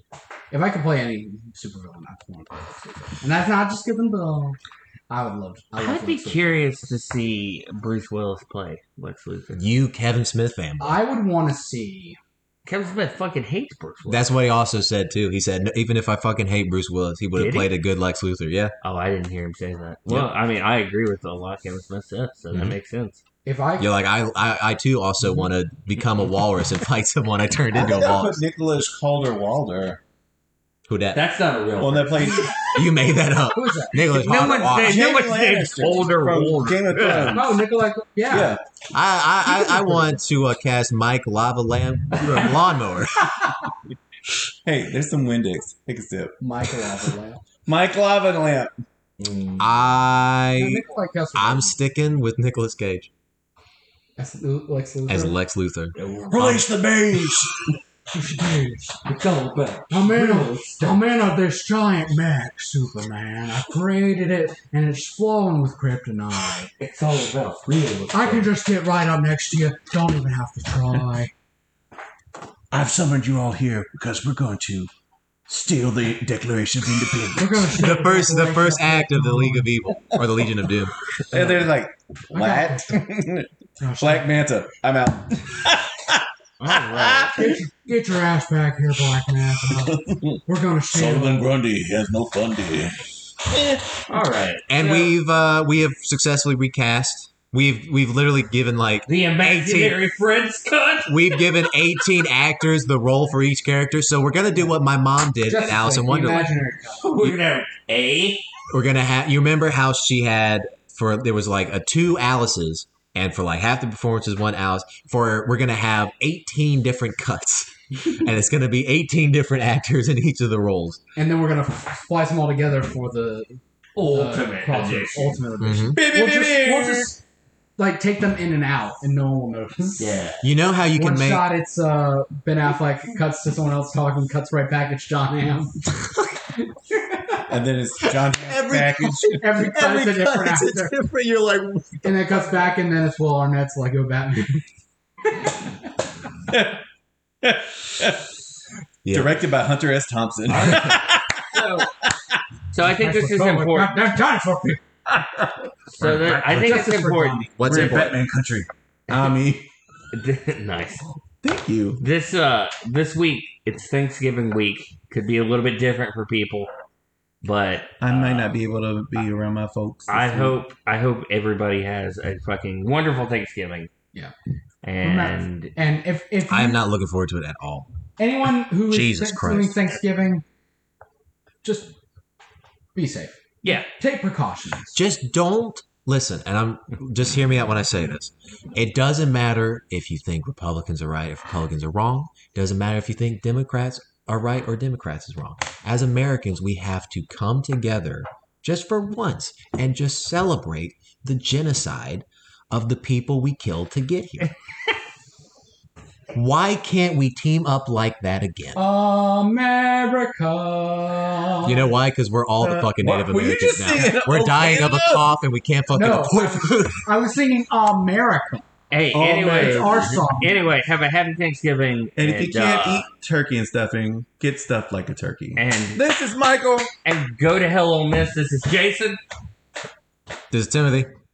If I could play any supervillain, I'd want to play Lex Luthor. And that's not just giving Bill. I would love. I love I'd be Lex Luthor. curious to see Bruce Willis play Lex Luthor. You, Kevin Smith fanboy. I would want to see. Kevin Smith fucking hates Bruce Willis. That's what he also said too. He said, even if I fucking hate Bruce Willis, he would Did have he? played a good Lex Luthor. Yeah. oh, I didn't hear him say that. Yeah. Well, I mean, I agree with a lot Kevin Smith said, so that Mhm. makes sense. If I You're like, I, I, I too also want to become a walrus and fight someone I turned I into a think I put walrus. Nicholas Calder Walder Who that? That's not a real. on that place. You made that up. who is that? Nicholas. No one's Holt- saying- Jamie no one's saying Lannister older from Game of Thrones. Oh, Nikolai. Yeah. Yeah. I, I, I, I want to uh, cast Mike Lava Lamb Lawnmower. Hey, there's some Windex. Take a sip. Michael Avalon. Mike Lava Lamp. No, I Nikolai Castle. I'm sticking with Nicolas Cage As Lu- Lex Luthor. as Lex Luthor. Release the bees. It's all bad. I'm in, a, I'm in a, this giant mech, Superman. I created it, and it's flowing with kryptonite. It's all about freedom. I can just get right up next to you. Don't even have to try. I've summoned you all here because we're going to steal the Declaration of Independence. We're gonna The first, the first act of the League of Evil or the Legion of Doom. and they're like, what? Black Manta. I'm out. All right. Get your ass back here, Black Manta. We're gonna steal. Grundy has no funding. All right. And So, we've uh, we have successfully recast. We've we've literally given like the imaginary friends cut. we've given 18 actors the role for each character. So we're gonna do what my mom did in Alice in Wonderland. Imaginary We're gonna have a we're gonna have you remember how she had for there was like a two alice's and for like half the performances one alice for we're gonna have 18 different cuts and it's gonna be 18 different actors in each of the roles and then we're gonna splice them all together for the Oh, uh, ultimate crossover, edition. ultimate edition. Mm-hmm. We'll just, we'll just like take them in and out, and no one will notice. Yeah. you know how you One can make shot, it's uh, Ben Affleck cuts to someone else talking, cuts right back. It's John Hamm. And then it's John Every- Every package. Every cut is a different it's actor, different you're like and then cuts back, and then it's Will Arnett's Lego Batman. Yeah. Directed by Hunter S. Thompson. So, so I think "Oh, this is important. That's dinosaur people. So that, I think it's Justice for important. what's important Batman country. Ami. nice. Thank you. This uh this week it's Thanksgiving week. Could be a little bit different for people, but I might not be able to be around my folks. I hope I hope everybody has a fucking wonderful Thanksgiving. Yeah. And And if if i am you- not looking forward to it at all anyone who is Jesus th- Christ. doing Thanksgiving, just be safe. yeah, Take precautions. just don't listen and i'm just hear me out when i say this it doesn't matter if you think republicans are right if republicans are wrong it doesn't matter if you think democrats are right or democrats is wrong as americans we have to come together just for once and just celebrate the genocide of the people we killed to get here why can't we team up like that again America. you know why? Because we're all the Uh, fucking what- Native were you Americans just "Oh, now. singing We're dying of a Oklahoma? cough and we can't fucking No. afford food. I was singing America. Hey, Oh, man. It's anyway, our song. anyway, have a happy Thanksgiving. And if you can't uh, eat turkey and stuffing, get stuffed like a turkey. and this is Michael. and go to hell on this. This is Jason. This is Timothy.